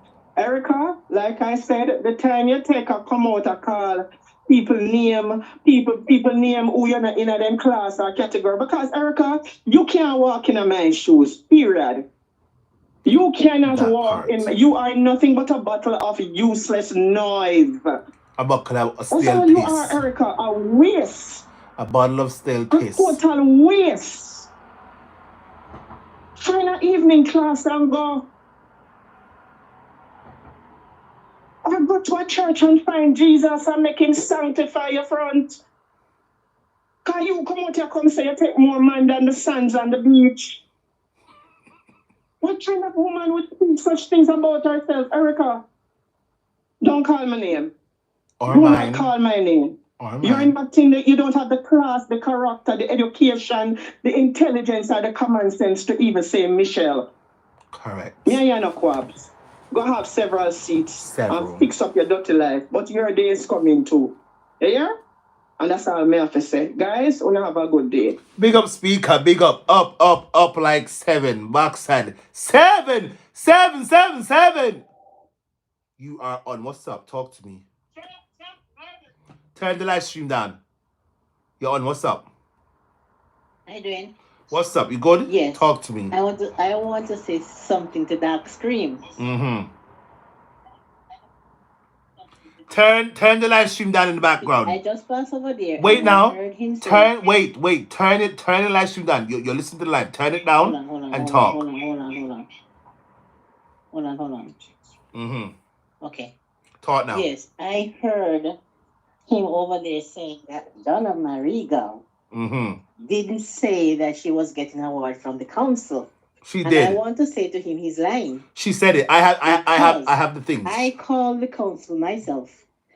Erica, like I said, the time you take a come out a call, people name, people people name who you're not in a them class or category. Because Erica, you can't walk in a man's shoes, period. You cannot That walk part. in you are nothing but a bottle of useless noise. A buckle of a That's stale all Oh, you are, piece. Erica, a waste. A bottle of stale A piece. total waste. Find an evening class and go. Or go to a church and find Jesus and make him sanctify your front. Can you come out here come say you take more man than the sands on the beach? What kind of woman would think such things about herself, Erica? Don't call my name. Or Do not mine. call my name. Or You're in mine. that thing that you don't have the class, the character, the education, the intelligence, or the common sense to even say Michelle. Correct. Me and you no quabs. Go have several seats Several. and fix up your dirty life. But your day is coming too. You hear? And that's all me have to say. Guys, wanna have a good day. Big up speaker, big up, up, up, up like seven. Backside. Seven, seven, seven, seven. You are on. What's up? Talk to me. Turn the live stream down. You're on. What's up? How you doing? What's up? You good? Yes. Talk to me. I want to I want to say something to Dark Scream. Mm-hmm. Turn turn the live stream down in the I background. just passed over there. Wait and now. I heard him say, Turn wait, wait, turn it, turn the live stream down. You you're listening to the live. Turn it Hold down on, hold on, and hold on, talk. hold on, hold on, hold on. Hold on, hold on. Mm-hmm. Okay. Talk now. Yes, I heard him over there saying that Donna Marigo Mm-hmm. didn't say that she was getting an award from the council. She And I did. want to say to him he's lying. She said it. I have I, I have I Because have the things. I called the council myself